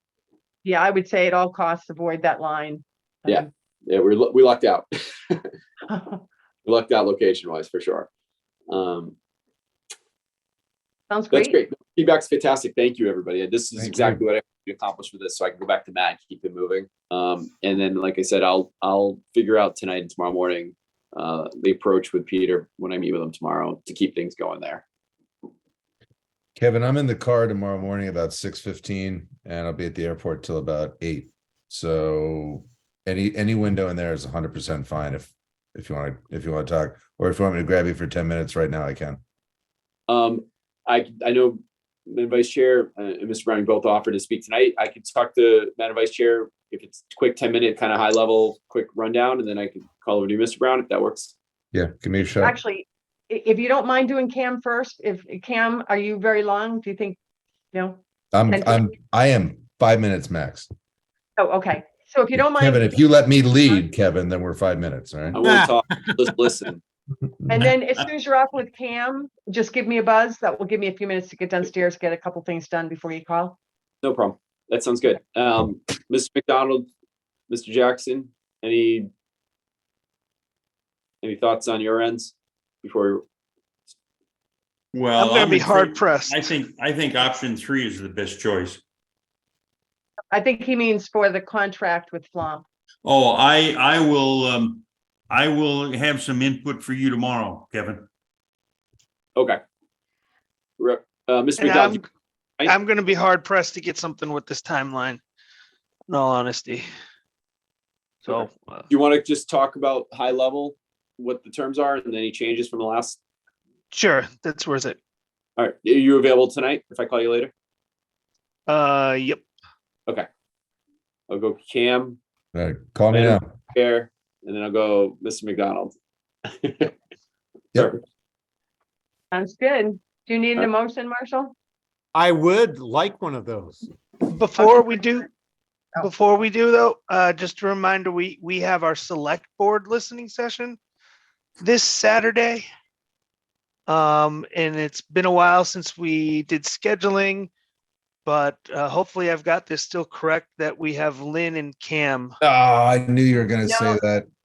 Yeah, I would say at all costs, avoid that line. Yeah. Yeah, we lu- we lucked out. we Um, lucked out location wise for sure. Um, Sounds that's great. great. Feedback's fantastic. Thank you, everybody. This is Thank you. exactly what I wanted to accomplish with this, so I can go back to Matt, and keep it moving. Um, and then, like I said, I'll I'll figure out tonight and tomorrow morning uh, the approach with Peter when I meet with him tomorrow to keep things going there. Kevin, I'm in the car tomorrow morning about six fifteen and I'll be at the airport till about eight. So any, any window in there is hundred percent fine if, if you want to, if you want to talk, or if you want me to grab you for ten minutes right now, I can. Um, I, I know the Vice Chair uh, and Mr. Browning both offered to speak tonight. I could talk to Madam Vice Chair if it's quick, ten minute, kind of high level, quick rundown, and then I could call over to you, Mr. Brown, if that works. Yeah, give me a shot. Actually, i- if you don't mind doing Cam first, if Cam, are you very long? Do you think? No? I'm, and- I'm, I am five minutes max. Oh, okay. So if you don't Kevin, mind, if you let me lead, Kevin, then we're five minutes, all right? I Oh. won't talk, just listen. and then as soon as you're off with Cam, just give me a buzz. That will give me a few minutes to get downstairs, get a couple things done before you call. No problem. That sounds good. Um, Mr. McDonald, Mr. Jackson, any any thoughts on your ends before? Well, I'm gonna be would hard say- pressed. I think, I think option three is the best choice. I think he means for the contract with Flom. Oh, I, I will, um, I will have some input for you tomorrow, Kevin. Okay. Rep- Uh, Mr. And McDonald, I'm, I- I'm gonna be hard pressed to get something with this timeline, in all honesty. So, uh, Do you want to just talk about high level, what the terms are and any changes from the last? sure, that's worth it. All right, are you available tonight if I call you later? Uh, yep, I'll go Cam, All right, call me now. Bear, and then I'll go Mr. McDonald. Perfect. Sounds good. Do you need Uh, an emotion, Marshall? I would like one of those. before we do, Oh. before we do though, uh, just a reminder, we, we have our select board listening session this Saturday. Um, and it's been a while since we did scheduling, but, uh, hopefully I've got this still correct that we have Lynn and Cam. Ah, I knew you were gonna say No. that.